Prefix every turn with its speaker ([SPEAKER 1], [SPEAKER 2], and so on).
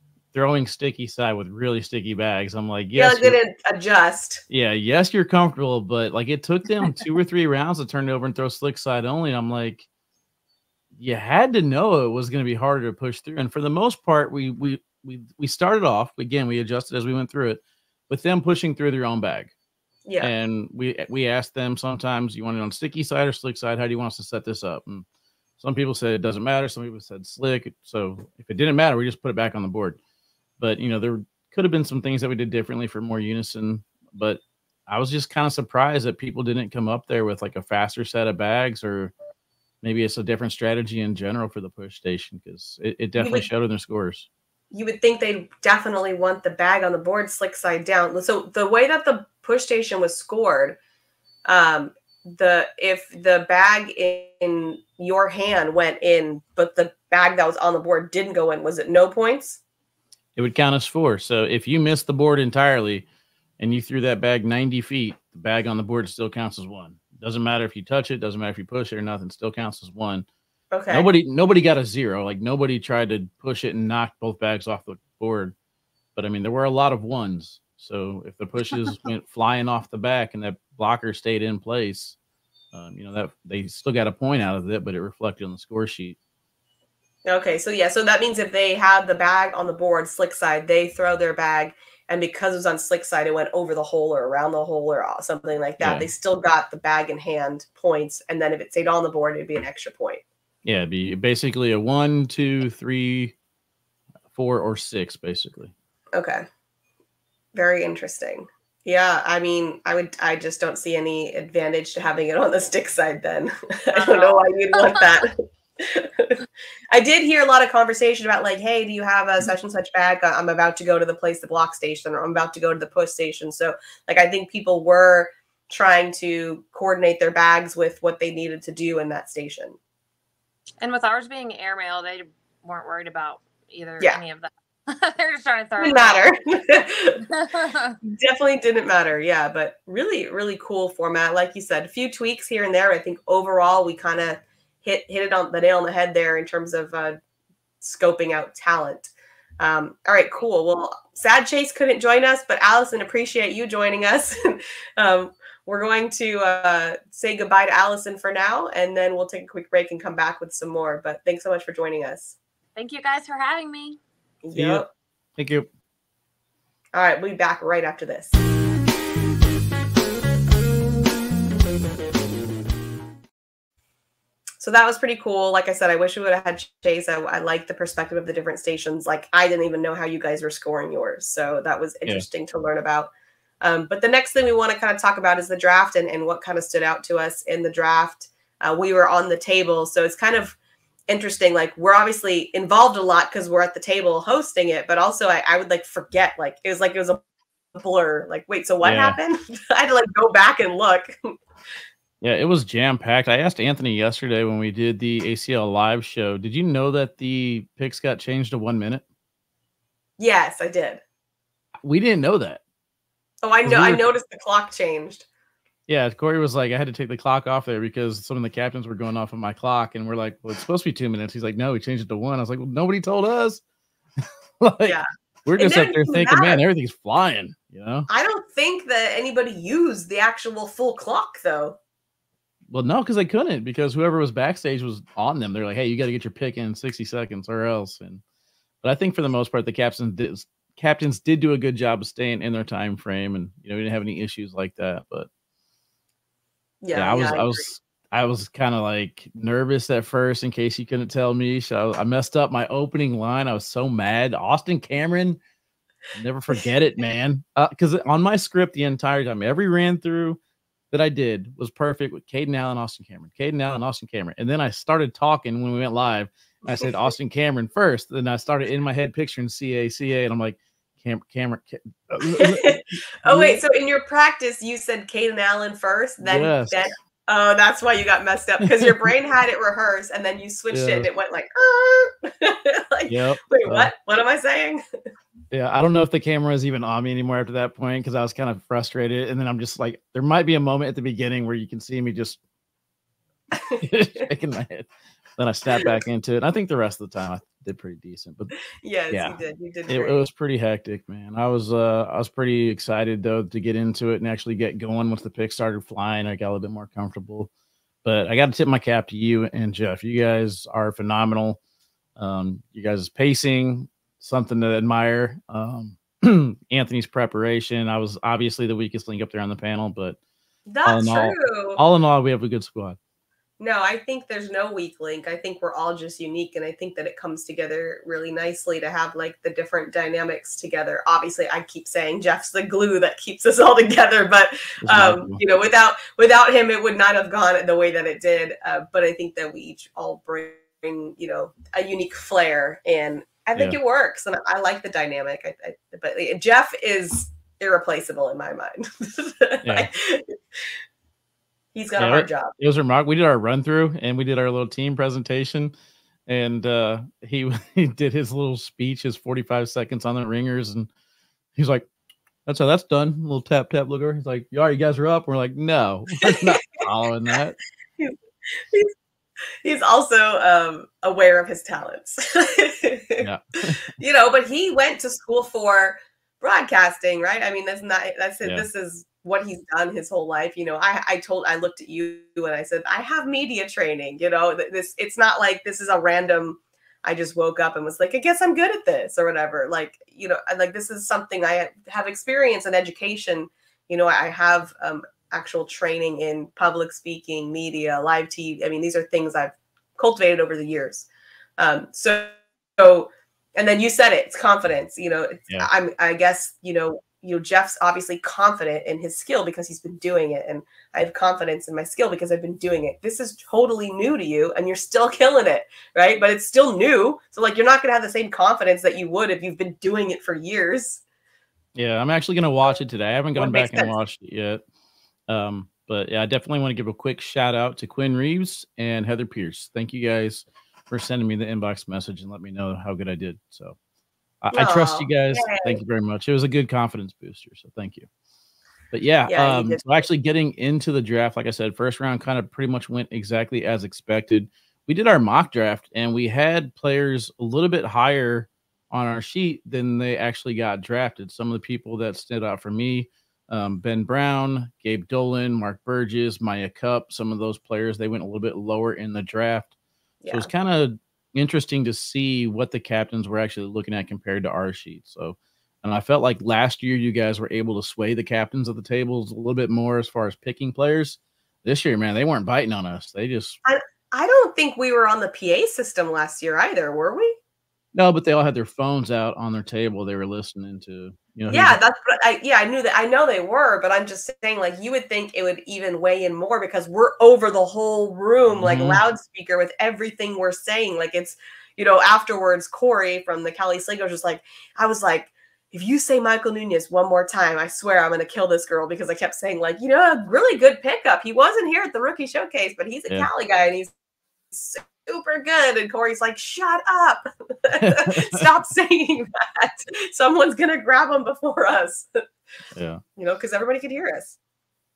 [SPEAKER 1] throwing sticky side with really sticky bags. I'm like,
[SPEAKER 2] Yeah,
[SPEAKER 1] yes, you're-
[SPEAKER 2] didn't adjust.
[SPEAKER 1] yeah, yes, you're comfortable, but like it took them two or three rounds to turn it over and throw slick side only. I'm like, you had to know it was going to be harder to push through. And for the most part, we we we we started off again. We adjusted as we went through it, with them pushing through their own bag.
[SPEAKER 2] Yeah.
[SPEAKER 1] And we we asked them sometimes, you want it on sticky side or slick side? How do you want us to set this up? And some people said it doesn't matter. Some people said slick. So if it didn't matter, we just put it back on the board. But you know, there could have been some things that we did differently for more unison. But I was just kind of surprised that people didn't come up there with like a faster set of bags or maybe it's a different strategy in general for the push station because it, it definitely
[SPEAKER 2] would-
[SPEAKER 1] showed in their scores.
[SPEAKER 2] you would think they definitely want the bag on the board slick side down. So the way that the push station was scored, um, the if the bag in your hand went in, but the bag that was on the board didn't go in, was it no points?
[SPEAKER 1] It would count as four. So if you missed the board entirely and you threw that bag 90 feet, the bag on the board still counts as one. Doesn't matter if you touch it, doesn't matter if you push it or nothing, still counts as one.
[SPEAKER 2] Okay.
[SPEAKER 1] Nobody nobody got a zero. Like nobody tried to push it and knock both bags off the board. But I mean, there were a lot of ones. So if the pushes went flying off the back and that blocker stayed in place, um, you know that they still got a point out of it, but it reflected on the score sheet.
[SPEAKER 2] Okay, so yeah, so that means if they had the bag on the board slick side, they throw their bag, and because it was on slick side, it went over the hole or around the hole or something like that.
[SPEAKER 1] Yeah.
[SPEAKER 2] They still got the bag in hand points, and then if it stayed on the board, it'd be an extra point.
[SPEAKER 1] Yeah, it'd be basically a one, two, three, four, or six, basically.
[SPEAKER 2] Okay. Very interesting. Yeah, I mean, I would I just don't see any advantage to having it on the stick side then. I don't know why you'd want that. I did hear a lot of conversation about like, hey, do you have a mm-hmm. such and such bag? I- I'm about to go to the place the block station or I'm about to go to the push station. So like I think people were trying to coordinate their bags with what they needed to do in that station.
[SPEAKER 3] And with ours being airmail, they weren't worried about either
[SPEAKER 2] Yeah.
[SPEAKER 3] any of that. They're just trying to throw.
[SPEAKER 2] Didn't
[SPEAKER 3] it
[SPEAKER 2] matter. definitely didn't matter yeah but really really cool format like you said a few tweaks here and there i think overall we kind of hit hit it on the nail on the head there in terms of uh, scoping out talent um, all right cool well sad chase couldn't join us but allison appreciate you joining us um, we're going to uh, say goodbye to Allison for now, and then we'll take a quick break and come back with some more. But thanks so much for joining us.
[SPEAKER 3] Thank you guys for having me.
[SPEAKER 1] Yep. Thank you.
[SPEAKER 2] All right, we'll be back right after this. So that was pretty cool. Like I said, I wish we would have had Chase. I, I like the perspective of the different stations. Like I didn't even know how you guys were scoring yours. So that was interesting yeah. to learn about. Um, but the next thing we want to kind of talk about is the draft and, and what kind of stood out to us in the draft. Uh, we were on the table. So it's kind of interesting. Like we're obviously involved a lot because we're at the table hosting it, but also I, I would like forget. Like it was like it was a blur. Like, wait, so what yeah. happened? I had to like go back and look.
[SPEAKER 1] Yeah, it was jam packed. I asked Anthony yesterday when we did the ACL live show. Did you know that the picks got changed to one minute?
[SPEAKER 2] Yes, I did.
[SPEAKER 1] We didn't know that.
[SPEAKER 2] Oh, I know. We were... I noticed the clock changed.
[SPEAKER 1] Yeah, Corey was like, I had to take the clock off there because some of the captains were going off of my clock, and we're like, well, it's supposed to be two minutes. He's like, no, we changed it to one. I was like, well, nobody told us. like, yeah. We're just up there thinking, matter. man, everything's flying. You know.
[SPEAKER 2] I don't think that anybody used the actual full clock though.
[SPEAKER 1] Well, no, because they couldn't because whoever was backstage was on them. They're like, "Hey, you got to get your pick in 60 seconds or else." And but I think for the most part, the captains did captains did do a good job of staying in their time frame, and you know we didn't have any issues like that. But yeah, yeah I was yeah, I, I was I was kind of like nervous at first in case you couldn't tell me. So I messed up my opening line. I was so mad. Austin Cameron, never forget it, man. Because uh, on my script the entire time, every ran through that I did was perfect with Caden Allen, Austin Cameron, Caden Allen, Austin Cameron. And then I started talking when we went live. I said Austin Cameron first. Then I started in my head picturing CA, CA, and I'm like, Cam- Cameron. Cam-
[SPEAKER 2] oh wait, so in your practice you said Caden Allen first, then yes. then oh that's why you got messed up because your brain had it rehearsed and then you switched yeah. it and it went like, like yep. wait, uh, what? What am I saying?
[SPEAKER 1] Yeah, I don't know if the camera is even on me anymore after that point because I was kind of frustrated. And then I'm just like, there might be a moment at the beginning where you can see me just shaking my head. Then I snap back into it. And I think the rest of the time I did pretty decent. But
[SPEAKER 2] yes, yeah, you did. You did.
[SPEAKER 1] It, it, was pretty hectic, man. I was uh I was pretty excited though to get into it and actually get going once the pick started flying. I got a little bit more comfortable. But I got to tip my cap to you and Jeff. You guys are phenomenal. Um, you guys' pacing, something to admire. Um, Anthony's preparation. I was obviously the weakest link up there on the panel, but
[SPEAKER 2] that's
[SPEAKER 1] all
[SPEAKER 2] true.
[SPEAKER 1] All, all in all, we have a good squad.
[SPEAKER 2] No, I think there's no weak link. I think we're all just unique, and I think that it comes together really nicely to have like the different dynamics together. Obviously, I keep saying Jeff's the glue that keeps us all together, but um, you know, without without him, it would not have gone the way that it did. Uh, but I think that we each all bring you know a unique flair and I think yeah. it works, and I like the dynamic. I, I, but Jeff is irreplaceable in my mind. yeah. He's got yeah, a hard job.
[SPEAKER 1] It was remarkable. We did our run through, and we did our little team presentation, and uh, he he did his little speech, his forty five seconds on the ringers, and he's like, "That's how that's done." A little tap tap look over. He's like, "You are, you guys are up." We're like, "No, we're not following that."
[SPEAKER 2] he's, he's he's also um, aware of his talents. yeah. you know, but he went to school for broadcasting, right? I mean, that's not that's it. Yeah. This is what he's done his whole life. You know, I I told I looked at you and I said, I have media training. You know, this it's not like this is a random. I just woke up and was like, I guess I'm good at this or whatever. Like, you know, like this is something I have experience and education. You know, I have um, actual training in public speaking, media, live TV. I mean, these are things I've cultivated over the years. Um, so, so, and then you said it, it's confidence. You know, yeah. I'm, I guess, you know, you know, Jeff's obviously confident in his skill because he's been doing it, and I have confidence in my skill because I've been doing it. This is totally new to you, and you're still killing it, right? But it's still new, so like you're not gonna have the same confidence that you would if you've been doing it for years.
[SPEAKER 1] Yeah, I'm actually gonna watch it today. I haven't gone back and watched it yet. Um, but yeah, I definitely want to give a quick shout out to Quinn Reeves and Heather Pierce. Thank you guys for sending me the inbox message and let me know how good I did. So I, I trust you guys. Yay. Thank you very much. It was a good confidence booster. So thank you. But yeah, yeah um, so actually getting into the draft, like I said, first round kind of pretty much went exactly as expected. We did our mock draft and we had players a little bit higher on our sheet than they actually got drafted. Some of the people that stood out for me um, Ben Brown, Gabe Dolan, Mark Burgess, Maya Cup, some of those players, they went a little bit lower in the draft.
[SPEAKER 2] Yeah.
[SPEAKER 1] So it's kind of interesting to see what the captains were actually looking at compared to our sheet. So, and I felt like last year you guys were able to sway the captains of the tables a little bit more as far as picking players. This year, man, they weren't biting on us. They just
[SPEAKER 2] I don't think we were on the PA system last year either, were we?
[SPEAKER 1] No, but they all had their phones out on their table. They were listening to, you know,
[SPEAKER 2] Yeah, that's what I yeah, I knew that I know they were, but I'm just saying like you would think it would even weigh in more because we're over the whole room like
[SPEAKER 1] Mhm.
[SPEAKER 2] loudspeaker with everything we're saying. Like it's you know, afterwards Corey from the Cali Slingers was just like I was like if you say Michael Nunez one more time, I swear I'm going to kill this girl because I kept saying like, you know, a really good pickup. He wasn't here at the rookie showcase, but he's a
[SPEAKER 1] Yeah.
[SPEAKER 2] Cali guy and he's super good. And Corey's like, shut up. Stop saying that. Someone's going to grab him before us,
[SPEAKER 1] yeah.
[SPEAKER 2] you know, because everybody could hear us.